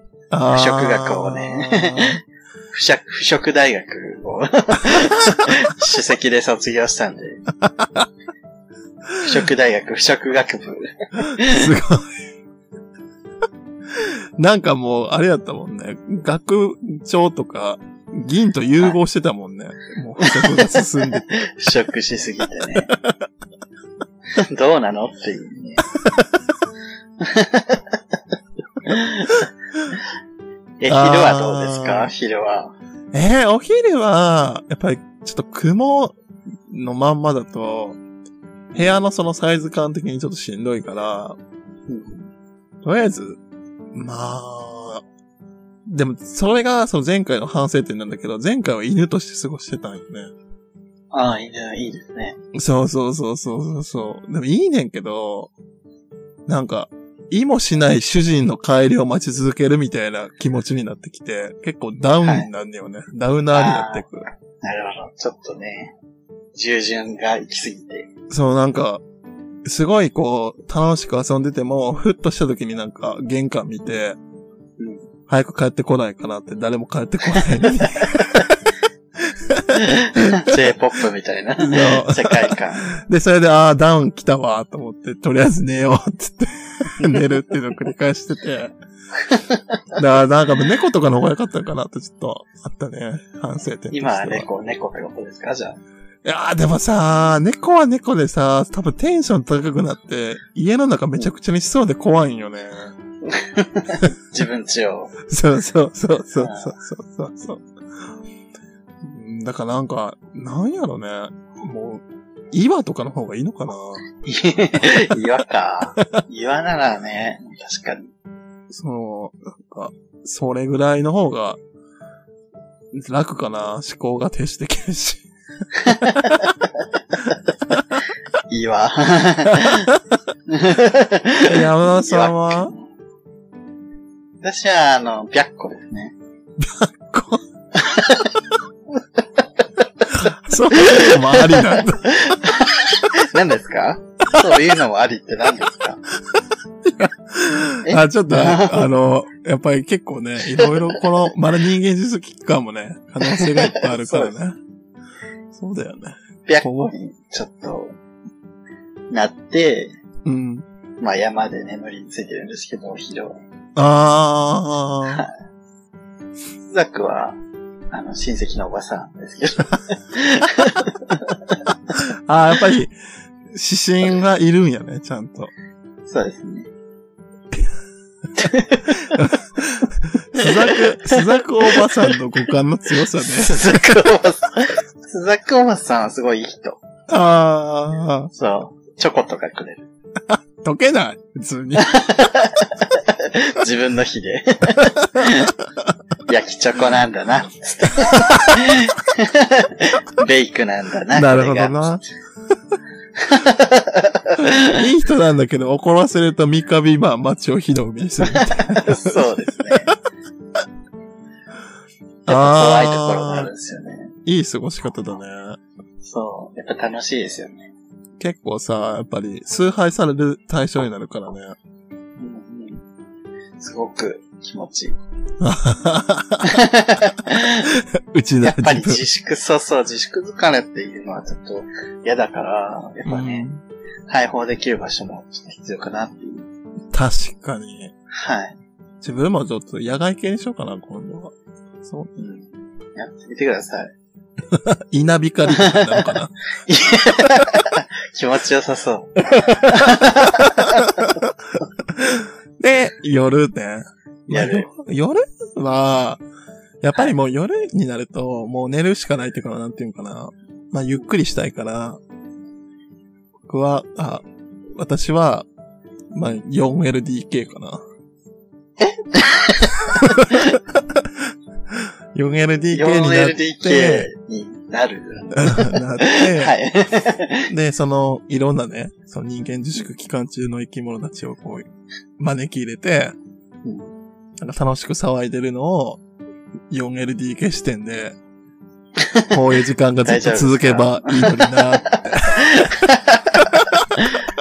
あー腐食学をね。腐食、腐食大学 を主席で卒業したんで。腐食大学、腐食学部。すごい。なんかもう、あれやったもんね。学長とか、銀と融合してたもんね。もう、腐食が進んでて。腐食しすぎてね。どうなのっていう ね。え、昼はどうですあーか昼は。えーお昼は、やっぱり、ちょっと雲のまんまだと、部屋のそのサイズ感的にちょっとしんどいから、うんとりあえず、まあ、でも、それが、その前回の反省点なんだけど、前回は犬として過ごしてたんよね。ああ、いいね、いいですね。そうそうそうそうそうそう。でもいいねんけど、なんか、意もしない主人の帰りを待ち続けるみたいな気持ちになってきて、結構ダウンなんだよね。ダウナーになってく。なるほど。ちょっとね、従順が行き過 ぎて。そうなんか、すごいこう、楽しく遊んでても、ふっとした時になんか玄関見て、うん早く帰ってこないかなって誰も帰ってこないのに。 J-POP みたいなそう世界観。で、それで、ああ、ダウン来たわ、と思って、とりあえず寝よう、っつって、寝るっていうのを繰り返してて。だから、なんか猫とかの方が良かったのかなって、ちょっと、あったね。反省点 としては。今は猫、猫ってことですかじゃあ。いやーでもさー、猫は猫でさー、多分テンション高くなって、家の中めちゃくちゃにしそうで怖いんよね。自分ちを。そうそうそうそうそうそうそう。うんだからなんか、なんやろね。もう、岩とかの方 がいいのかな岩か。岩ならね、確かに。その、なんか、それぐらいの方が、楽かな思考が停止できるし。岩。 山田さん は私は、あの、白個ですね。こそういうのもありなんだ。何ですかそういうのもありって何ですかえあ、ちょっと、あの、やっぱり結構ね、いろいろこの、まだ人間術期間もね、可能性がいっぱいあるからね。そうだよね。白個にちょっと、なって、うん。まあ山で眠りについてるんですけど、昼は。あザクは、あの、親戚のおばさんですけど。ー。あー、やっぱり、指針がいるんやね、ちゃんと。そうですね。スザク、スザクおばさんの五感の強さね。 鈴木おばさん。鈴木おばさんはすごいいい人。あそう。チョコとかく れる。あ、溶けない普通 に。自分の 火で。焼きチョコなん だな。ベイクなんだな。なるほこれどが。な。いい人なんだけど、怒らせると三日まあ街を火の海にするみたいな。 そうですね。やっぱ 怖いところがあるんですよね。いい過ごし方だね。そう。やっぱ楽しいですよね。結構さ、やっぱり崇拝される対象になるからね。うんうんすごく気持ちいい。うちのやっぱり自分自粛、そうそう、自粛疲れっていうのはちょっと嫌だから、やっぱね、解放できる場所もちょっと必要かなっていう。確かに。はい。自分もちょっと野外系にしようかな、今度は。そう。うん。やってみてください。稲光ってなのかな気持ちよ さそう。で、夜ね。まあ夜。夜は、やっぱりもう夜になると、もう寝るしかないっていうか、なんていうのかな。まあ、ゆっくりしたいから、僕は、あ、私は、まあ、4LDK かな。4LDK になって、 4LDK になる。 なって、はい。 で、その、いろんなね、その人間自粛期間中の生き物たちをこう、招き入れてうん、なんか楽しく騒いでるのを、4LDK 視点で、こういう時間がずっと続けばいいのになって。